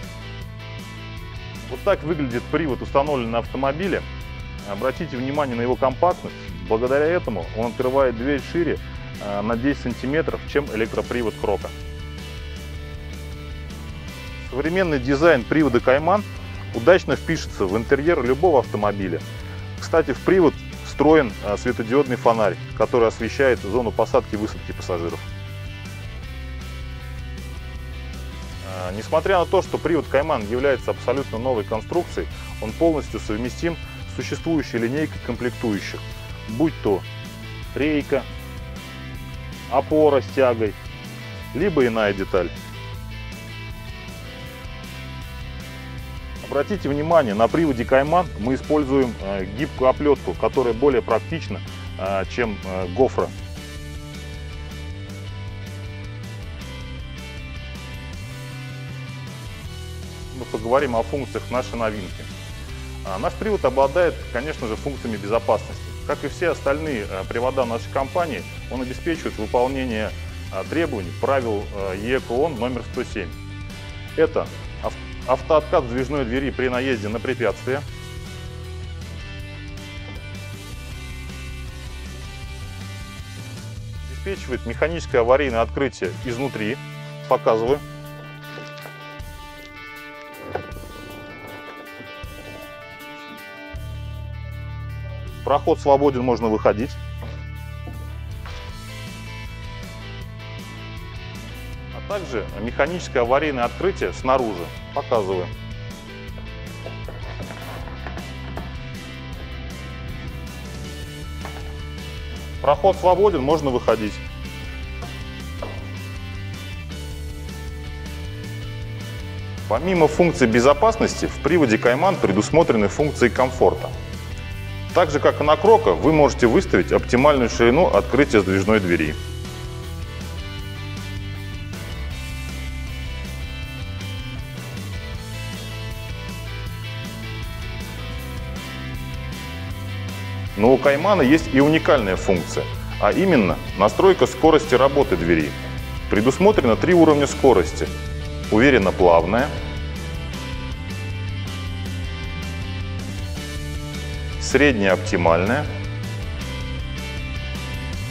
Вот так выглядит привод, установленный на автомобиле. Обратите внимание на его компактность. Благодаря этому он открывает дверь шире э, на 10 сантиметров, чем электропривод Крока. Современный дизайн привода Кайман удачно впишется в интерьер любого автомобиля. Кстати, в привод встроен э, светодиодный фонарь, который освещает зону посадки и высадки пассажиров. Э, несмотря на то, что привод Кайман является абсолютно новой конструкцией, он полностью совместим с существующей линейкой комплектующих, будь то рейка, опора с тягой, либо иная деталь. Обратите внимание, на приводе Кайман мы используем э, гибкую оплетку, которая более практична, э, чем э, гофра. Мы поговорим о функциях нашей новинки. А, наш привод обладает, конечно же, функциями безопасности. Как и все остальные привода нашей компании, он обеспечивает выполнение требований правил ЕКОН номер 107. Это автооткат сдвижной двери при наезде на препятствие. Обеспечивает механическое аварийное открытие изнутри. Показываю. Проход свободен, можно выходить. Также механическое аварийное открытие снаружи. Показываю. Проход свободен, можно выходить. Помимо функции безопасности, в приводе Кайман предусмотрены функции комфорта. Так же, как и на Крока, вы можете выставить оптимальную ширину открытия сдвижной двери. Но у Каймана есть и уникальная функция, а именно настройка скорости работы двери. Предусмотрено три уровня скорости. Уверенно плавная, средняя оптимальная,